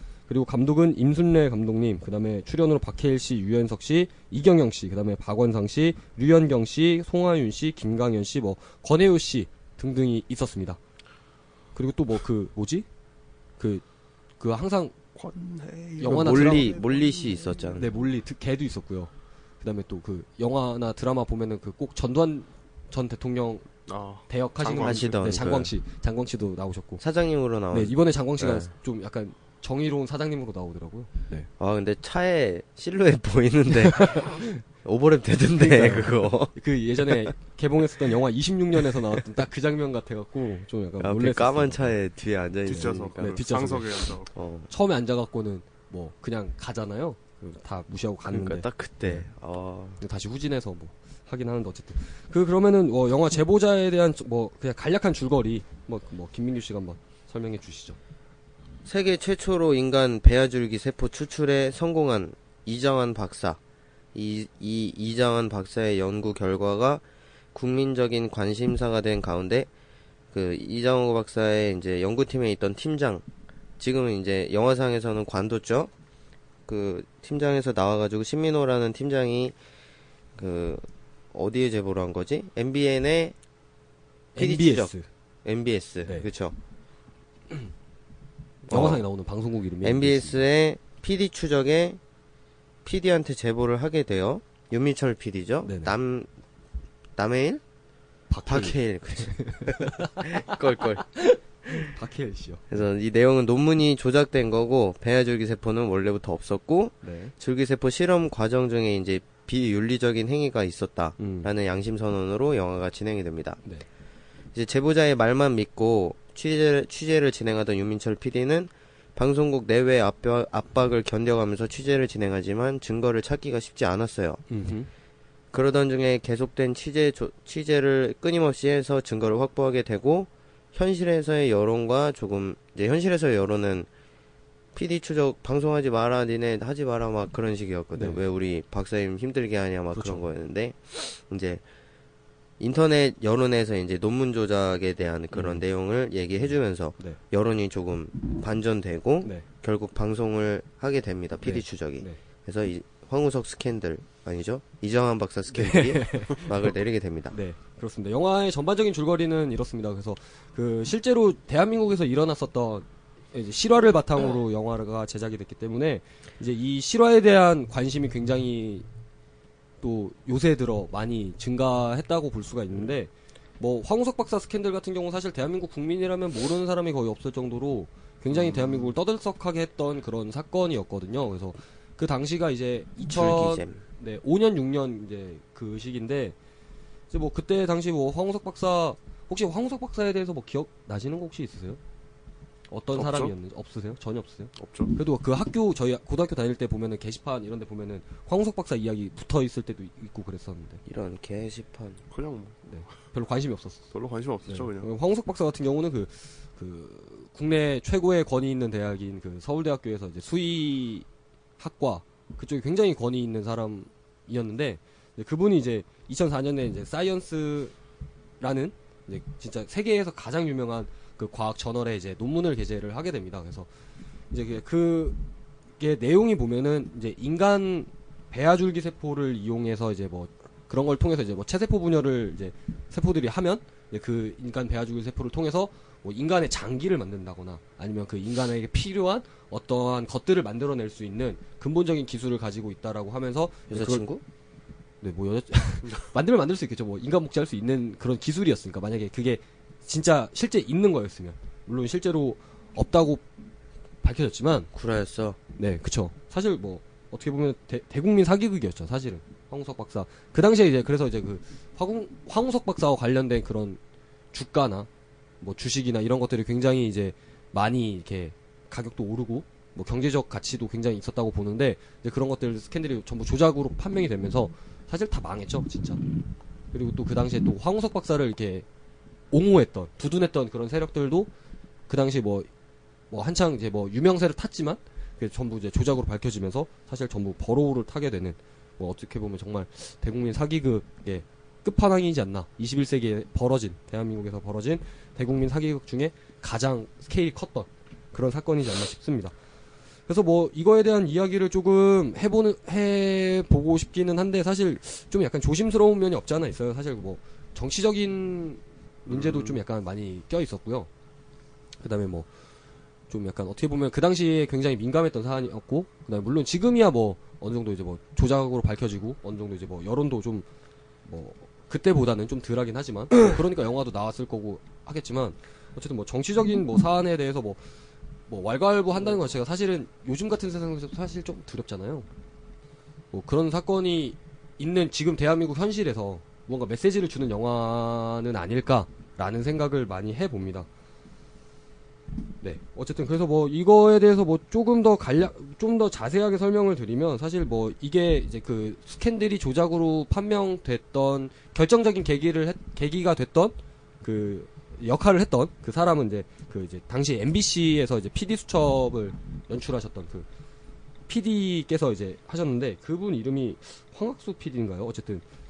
그리고 감독은 임순례 감독님, 그 다음에 출연으로 박해일 씨, 유현석 씨, 이경영 씨, 그 다음에 박원상 씨, 류현경 씨, 송하윤 씨, 김강현 씨, 뭐, 권혜우 씨 등등이 있었습니다. 그리고 또 뭐 그, 뭐지? 그, 그 항상 영화나 몰리 몰리 씨 있었잖아. 네, 몰리 드- 걔도 있었고요. 그다음에 또 그 영화나 드라마 보면은 그 꼭 전두환 전 대통령 아 대역 하시는 장광 하시던 네, 그 장광 씨, 장광 씨도 나오셨고. 사장님으로 나온. 네, 이번에 장광 씨가 네. 좀 약간 정의로운 사장님으로 나오더라고요. 네. 아 근데 차에 실루엣 보이는데 오버랩 되던데 그거. 그 예전에 개봉했었던 영화 26년에서 나왔던 딱 그 장면 같아갖고 좀 약간 앞에 놀랬어요. 까만 차에 뒤에 앉아 있으니까. 뒷좌석 네, 그 뒷좌석에. 상석에 앉아. 어. 처음에 앉아갖고는 뭐 그냥 가잖아요. 그다 무시하고 가는데. 그러니까 딱 그때. 네. 어. 근데 다시 후진해서 뭐 하긴 하는데 어쨌든 그 그러면은 어, 영화 제보자에 대한 저- 뭐 그냥 간략한 줄거리 뭐 뭐 김민규 씨가 한번 설명해 주시죠. 세계 최초로 인간 배아줄기 세포 추출에 성공한 이장환 박사. 이, 이 이장환 박사의 연구 결과가 국민적인 관심사가 된 가운데 그 이장호 박사의 이제 연구팀에 있던 팀장 지금은 이제 영화상에서는 관뒀죠. 그 팀장에서 나와가지고 신민호라는 팀장이 그 어디에 제보를 한 거지? MBN의 PD죠. MBS MBS 네. 그쵸? 영화상에 나오는 방송국 이름이 MBS의 PD 추적에 PD한테 제보를 하게 돼요. 윤미철 PD죠. 네네. 남 남해일? 박해일 박해일. 껄껄. 박해일 씨요. 그래서 이 내용은 논문이 조작된 거고 배아줄기 세포는 원래부터 없었고 네. 줄기세포 실험 과정 중에 이제 비윤리적인 행위가 있었다. 음. 라는 양심 선언으로 영화가 진행이 됩니다. 네. 이제 제보자의 말만 믿고 취재, 취재를 진행하던 유민철 PD는 방송국 내외 압박, 압박을 견뎌가면서 취재를 진행하지만 증거를 찾기가 쉽지 않았어요. 음흠. 그러던 중에 계속된 취재 조- 취재를 끊임없이 해서 증거를 확보하게 되고 현실에서의 여론과 조금 이제 현실에서의 여론은 PD 추적 방송하지 마라 니네 하지 마라 막 그런 식이었거든. 네. 왜 우리 박사님 힘들게 하냐 막 그렇죠. 그런 거였는데 이제 인터넷 여론에서 이제 논문 조작에 대한 그런 음. 내용을 얘기해 주면서 네. 여론이 조금 반전되고 네. 결국 방송을 하게 됩니다. PD 네. 추적이. 네. 그래서 이 황우석 스캔들 아니죠? 이정환 박사 스캔들이 막을 내리게 됩니다. 네, 그렇습니다. 영화의 전반적인 줄거리는 이렇습니다. 그래서 그 실제로 대한민국에서 일어났었던 이제 실화를 네. 바탕으로 영화가 제작이 됐기 때문에 이제 이 실화에 대한 관심이 굉장히 또 요새 들어 많이 증가했다고 볼 수가 있는데 뭐 황우석 박사 스캔들 같은 경우 사실 대한민국 국민이라면 모르는 사람이 거의 없을 정도로 음. 굉장히 대한민국을 떠들썩하게 했던 그런 사건이었거든요. 그래서 그 당시가 이제 2000 줄기잼. 네, 5년, 6년 이제 그 시기인데 이제 뭐 그때 당시 뭐 황우석 박사 혹시 황우석 박사에 대해서 뭐 기억 나시는 거 혹시 있으세요? 어떤 없죠. 사람이었는지 없으세요? 전혀 없으세요? 없죠. 그래도 그 학교 저희 고등학교 다닐 때 보면은 게시판 이런 데 보면은 황우석 박사 이야기 붙어 있을 때도 있고 그랬었는데 이런 게시판. 그냥 뭐 별로 관심이 없었어요. 별로 관심 네. 없었죠 그렇죠, 그냥. 어, 황우석 박사 같은 경우는 그, 그 국내 최고의 권위 있는 대학인 그 서울대학교에서 이제 수의학과 그쪽이 굉장히 권위 있는 사람이었는데 이제 그분이 이제 2004년에 이제 사이언스라는 이제 진짜 세계에서 가장 유명한 그 과학 저널에 이제 논문을 게재를 하게 됩니다. 그래서 이제 그게 그게 내용이 보면은 이제 인간 배아줄기 세포를 이용해서 이제 뭐 그런 걸 통해서 이제 뭐 체세포 분열을 이제 세포들이 하면 이제 그 인간 배아줄기 세포를 통해서 뭐 인간의 장기를 만든다거나 아니면 그 인간에게 필요한 어떠한 것들을 만들어낼 수 있는 근본적인 기술을 가지고 있다라고 하면서 이제 그걸 여자친구? 네, 뭐 여자 만들면 만들 수 있겠죠. 뭐 인간 복제할 수 있는 그런 기술이었으니까 만약에 그게 진짜 실제 있는 거였으면 물론 실제로 없다고 밝혀졌지만 구라였어. 네, 그쵸. 사실 뭐 어떻게 보면 대, 대국민 사기극이었죠. 사실은 황우석 박사 그 당시에 이제 그래서 이제 그 황, 황우석 박사와 관련된 그런 주가나 뭐 주식이나 이런 것들이 굉장히 이제 많이 이렇게 가격도 오르고 뭐 경제적 가치도 굉장히 있었다고 보는데 이제 그런 것들 스캔들이 전부 조작으로 판명이 되면서 사실 다 망했죠, 진짜. 그리고 또 그 당시에 또 황우석 박사를 이렇게 옹호했던, 두둔했던 그런 세력들도 그 당시 뭐, 뭐 한창 이제 뭐 유명세를 탔지만 그게 전부 이제 조작으로 밝혀지면서 사실 전부 버로우를 타게 되는 뭐 어떻게 보면 정말 대국민 사기극의 끝판왕이지 않나. 21세기에 벌어진, 대한민국에서 벌어진 대국민 사기극 중에 가장 스케일이 컸던 그런 사건이지 않나 싶습니다. 그래서 뭐 이거에 대한 이야기를 조금 해보는 해보고 싶기는 한데 사실 좀 약간 조심스러운 면이 없지 않아 있어요. 사실 뭐 정치적인 문제도 좀 약간 많이 껴 있었고요. 그다음에 뭐 좀 약간 어떻게 보면 그 당시에 굉장히 민감했던 사안이었고, 그다음에 물론 지금이야 뭐 어느 정도 이제 뭐 조작으로 밝혀지고 어느 정도 이제 뭐 여론도 좀 뭐 그때보다는 좀 덜하긴 하지만 뭐 그러니까 영화도 나왔을 거고 하겠지만 어쨌든 뭐 정치적인 뭐 사안에 대해서 뭐 뭐 왈가왈부 한다는 건 제가 사실은 요즘 같은 세상에서 사실 좀 두렵잖아요. 뭐 그런 사건이 있는 지금 대한민국 현실에서 뭔가 메시지를 주는 영화는 아닐까라는 생각을 많이 해봅니다. 네. 어쨌든 그래서 뭐 이거에 대해서 뭐 조금 더 간략, 좀 더 자세하게 설명을 드리면 사실 뭐 이게 이제 그 스캔들이 조작으로 판명됐던 결정적인 계기를 했- 계기가 됐던 그 역할을 했던 그 사람은 이제 그 이제 당시 MBC에서 이제 PD 수첩을 연출하셨던 그 PD께서 이제 하셨는데 그분 이름이 황학수 PD인가요? 어쨌든